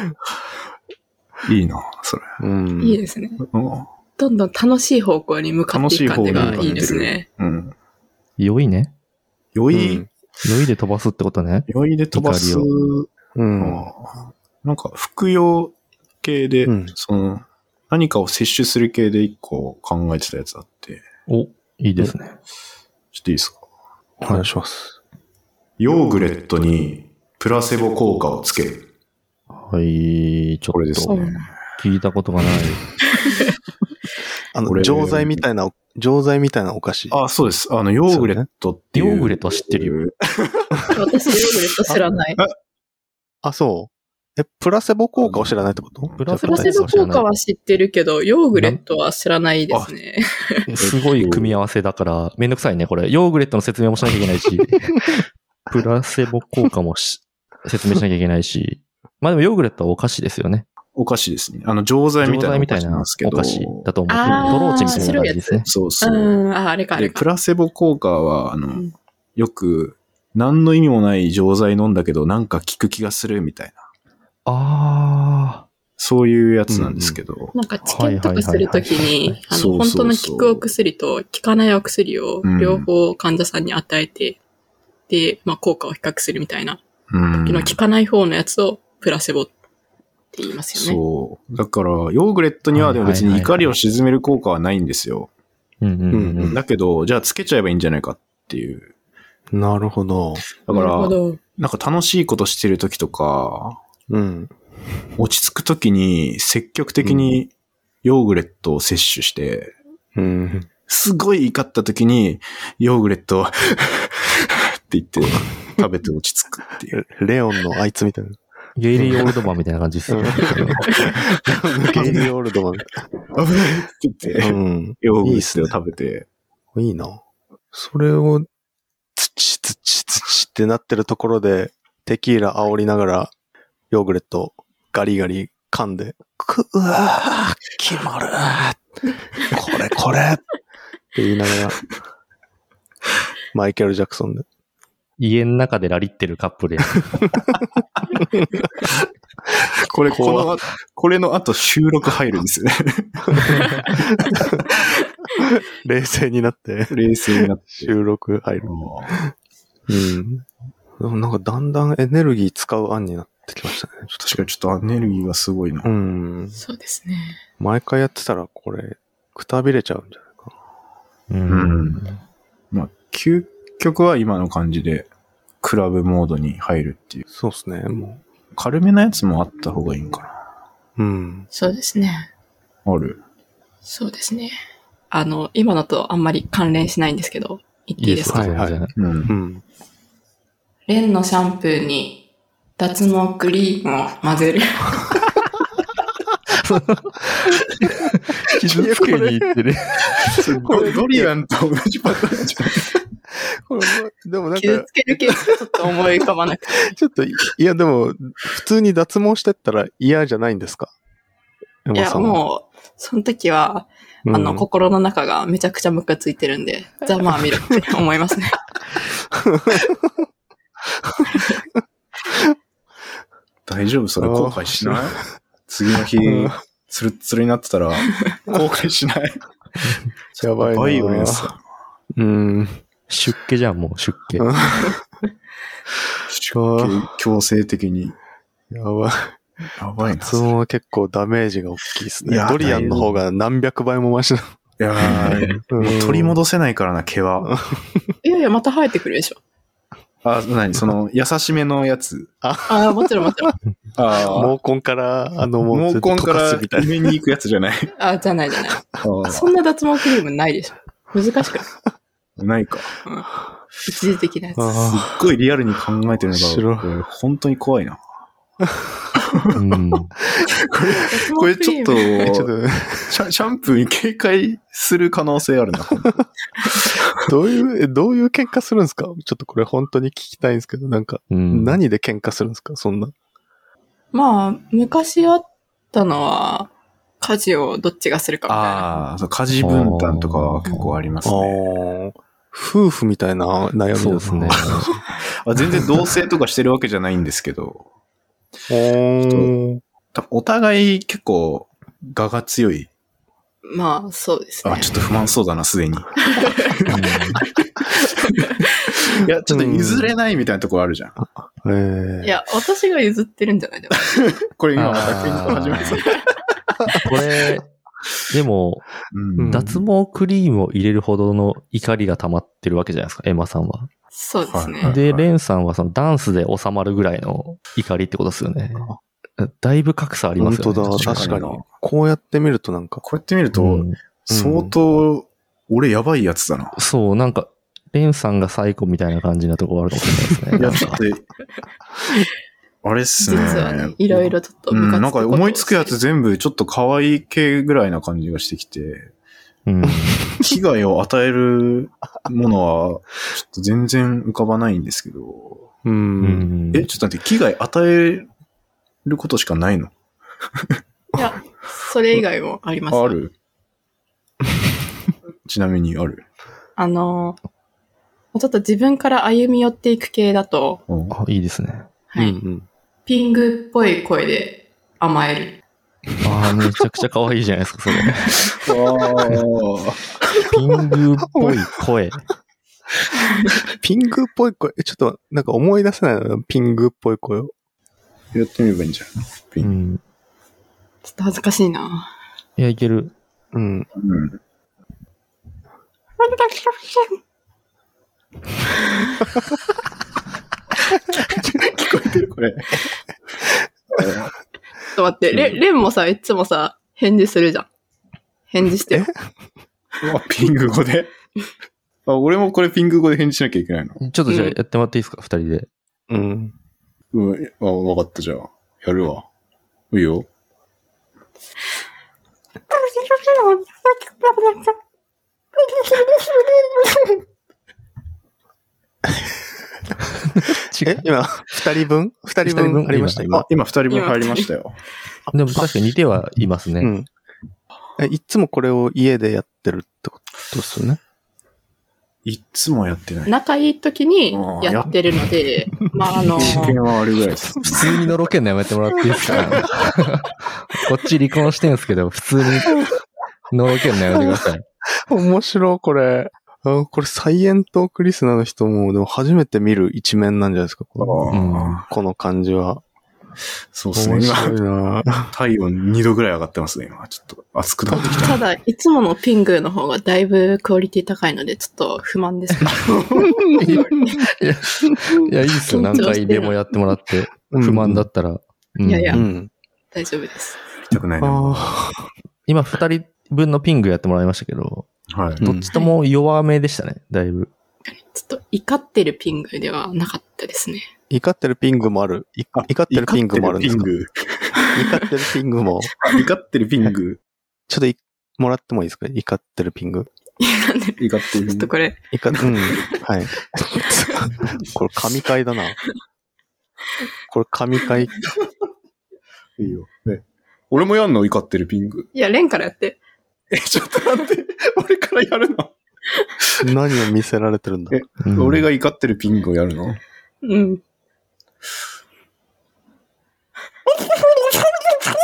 いいな、それ。うん。いいですね。うんどんどん楽しい方向に向かっていく感じがいいですね。うん。酔いね。酔うい、ん酔いで飛ばすってことね。酔いで飛ばす怒り。うん。あーなんか、服用系で、うんその、何かを摂取する系で一個考えてたやつあって、お、いいですね。ちょっといいですかお願いします。ヨーグレットにプラセボ効果をつける。はい、ちょこれでっすとね。聞いたことがない。あこれの、錠剤みたいな、錠剤みたいなお菓子。あ、そうです。あの、ヨーグレットっていう。ヨーグレットは知ってるよ。私、ヨーグレット知らない。あ、そう。え、プラセボ効果を知らないってことプラセプボラ効果セじゃボあ効果は知ってるけど、ヨーグレットは知らないですね。すごい組み合わせだから、めんどくさいね、これ。ヨーグレットの説明もしなきゃいけないし、プラセボ効果もし説明しなきゃいけないし、まあでもヨーグレットはお菓子ですよね。お菓子ですね。あの、錠剤み錠たいな剤おみた菓い子ななんおですけど。菓子だと思うけあど、ードローチみたいな感じですね。そううそう。ん、あ、あれか、あで、れプか。ラセボ効果は、あの、うんよく、何の意味もない錠剤飲んだけど、なんか効く気がするみたいな。あそういうやつなんですけど。なんか治験とかするときはいはいはにいはい、あそうの、そう本そう当の効くお薬と効かないお薬をうん両方患者さんに与えて、で、まあ、効果を比較するみたいな。うん昨日効かない方のやつをプラセボって言いますよね。そう。だから、ヨーグレットにはでも別に怒りを鎮める効果はないんですよ。ー。うんうんうんう。うんだけど、じゃあつけちゃえばいいんじゃないかっていう。なるほど。だかなるほら、ど。なんか楽しいことしてる時とか、うん。落ち着く時に積極的にヨーグレットを摂取して、うん。すごい怒った時にヨーグレットを って言って食べて落ち着くっていう。レオンのあいつみた いな。ゲイリー・オールドマンみたいな感じですよね。ゲイリー・オールドマ危ないって言って、ン。ヨーグレットを食べて、うん。いいな。それを、つちつちつちってなってるところで、テキーラ煽りながら、ヨーグレットガリガリ噛んで、く、うわー、決まるこれこれって言いながら、マイケル・ジャクソンで。家の中でラリってるカップルや。これ、こ怖の、これの後収録入るんですよね。冷静になって、 冷静になって。収録入る。うん。でもなんかだんだんエネルギー使う案になってきましたね。確かにちょっとアネルギーがすごいな。うん。そうですね。毎回やってたらこれ、くたびれちゃうんじゃないかな。ううん。まあ、究極は今の感じで、クラブモードに入るっていう。そうですね、も軽めなやつもあった方がいいんかう。うん。そうですね。な。ある。そうですね。あの、今のとあんまり関連しないんですけど、言っていいいでいですすかか、はい全はい然。うんう。ん。レンのシャンプーに脱毛クリームを混ぜる。傷つけに行ってる。ドリアンと同じパターンじこれ、でもなん傷かつ、ける系がちょっと思い浮かばなくて。ちょっと、いやでも、普通に脱毛してったら嫌じゃないんですかいや、もう、その時は、うあの、心の中がめちゃくちゃムカついてるんで、ざまあ見ろって思います ね。ゃん。大丈夫それ後悔しない次の日うん、ツルッツルになってたら、後悔しない。 やばいなバイオレンスだ。うん。出家じゃん、もう出家。強制的に。やばい。やばいな。脱毛は結構ダメージが大きいですいねや。ドリアンの方が何百倍もマシな。いやーうん取り戻せないからな、毛は。いやいや、また生えてくるでしょ。あ、何その、優しめのやつ。ああ、もちろんもちろん。あ毛根から、あの、あ、もう毛ずっと根か溶らすみたいな。上に行くやつじゃない。ああ、じゃないじゃない。 あー そんな脱毛クリームないでしょ。難しくない ないか。一時的なやつ。すっあごいリアルに考えてるの面が、白これ本当に怖いな。うん。脱毛これクリーちょっムと、あちょっと、シャシャンプーに警戒する可能性あるな。どういう、えどういう喧嘩するんですかちょっとこれ本当に聞きたいんですけど、なんか、うん、何で喧嘩するんですかそんな。まあ、昔あったのは、家事をどっちがするかみたいな。 ああ、そう、家事分担とかは結構ありますね。夫婦みたいな悩みだなそうですね。。あ全然同棲とかしてるわけじゃないんですけど、おー多分お互い結構、我が強い。まあ、そうですねあ、。ちょっと不満そうだな、すでに。 いや、ちょっと譲れないみたいなところあるじゃん。えいーや、私が譲ってるんじゃないでも。これ今また喧嘩始まりそう。これ、でも、うんだ脱毛クリームを入れるほどの怒りが溜まってるわけじゃないですか、エマさんは。そうですはいね。で、レンさんはそのダンスで収まるぐらいの怒りってことですよね。だいぶ格差ありま本すよ当ね。だ、確確かかにに。こうやって見るとなんか、こうやって見るうと、ん相当、俺やばいやつだな。そう、なんか、レンさんがサイコみたいな感じなとこあるかもしれないいや、 です ちねょっと、あれっす実ね。はね、いろいろちょっとう部ん、活なんか思いつくやつと全部ちょっと可愛い系ぐらいな感じがしてきて、なんか。被害を与えるものは、ちょっと全然浮かばないんですけど、う。うんん。え、ちょっと待って、危害与えることしかないのか。いや、それ以外もありますあよ。あ るちなみにある。あの、ちょっと自分から歩み寄っていく系だと、うんあ、いいですね。はい。うんピングっぽい声で甘える。ああ、めちゃくちゃ可愛いじゃないですか、そ れ。あピングっぽい声。ピングっぽい声、えちょっとなんか思い出せないな、ピングっぽい声を。ーやってみればいいんじゃうないん。ちょっと恥ずかしいな。いや、いける。うん。うん。これ。ちょっと待って、レレンもさ、いつもさ、返事するじゃん。返事してよ。うわピング語であ、俺もこれピング語で返事しなきゃいけないの。ちょっとじゃあうんやってもらっていいですか、二人で。うん。うん、あ、わかった、じゃあ。やるわ。いいよ。え、今、二人分二二人人分分ありました、あ今。、今二人分入りましたよ。でも確かに似てはいますうね。ん。え、いつもこれを家でやってるってことですよね。いっつもやってない。仲いい時にやってるので、まあ、あの、試験はあるぐらいです。普通にのろけんのやめてもらっていいですか こっち離婚してんすけど、普通にのろけんのやめてください。面白い、これ。あこれ、サイエントクリスナの人も、でも初めて見る一面なんじゃないですか、このんあーこの感じは。そうですね。面白今、いな体温2度ぐらい上がってますね、今。ちょっと暑くなってきた。ただ、いつものピングの方がだいぶクオリティ高いので、ちょっと不満ですけど。いや、いいっすよ。緊張何してる回でもやってもらって、うん不満だったら。うんいやいやうん。大丈夫です。行きたくないな。はああ。今、二人分のピングやってもらいましたけど、い。うんどっちとも弱めでしたね、だいぶ。ちょっと怒ってるピングではなかったですね。怒ってるピングもある。い怒ってるピングもあるんですか怒ってる怒ってるピングも。ピング。怒ってるピング。ちょっとい、もらってもいいですか怒ってるピング。いやなんで怒ってるピちょっンとグ。これ、怒っ、うん。はい。これ、神回だな。これ、神回。いいよ。ね俺もやんの怒ってるピング。いや、レンからやって。 え、ちょっと待って。 俺からやるの何を見せられてるんだえ。うん俺が怒ってるピングをやるのうん。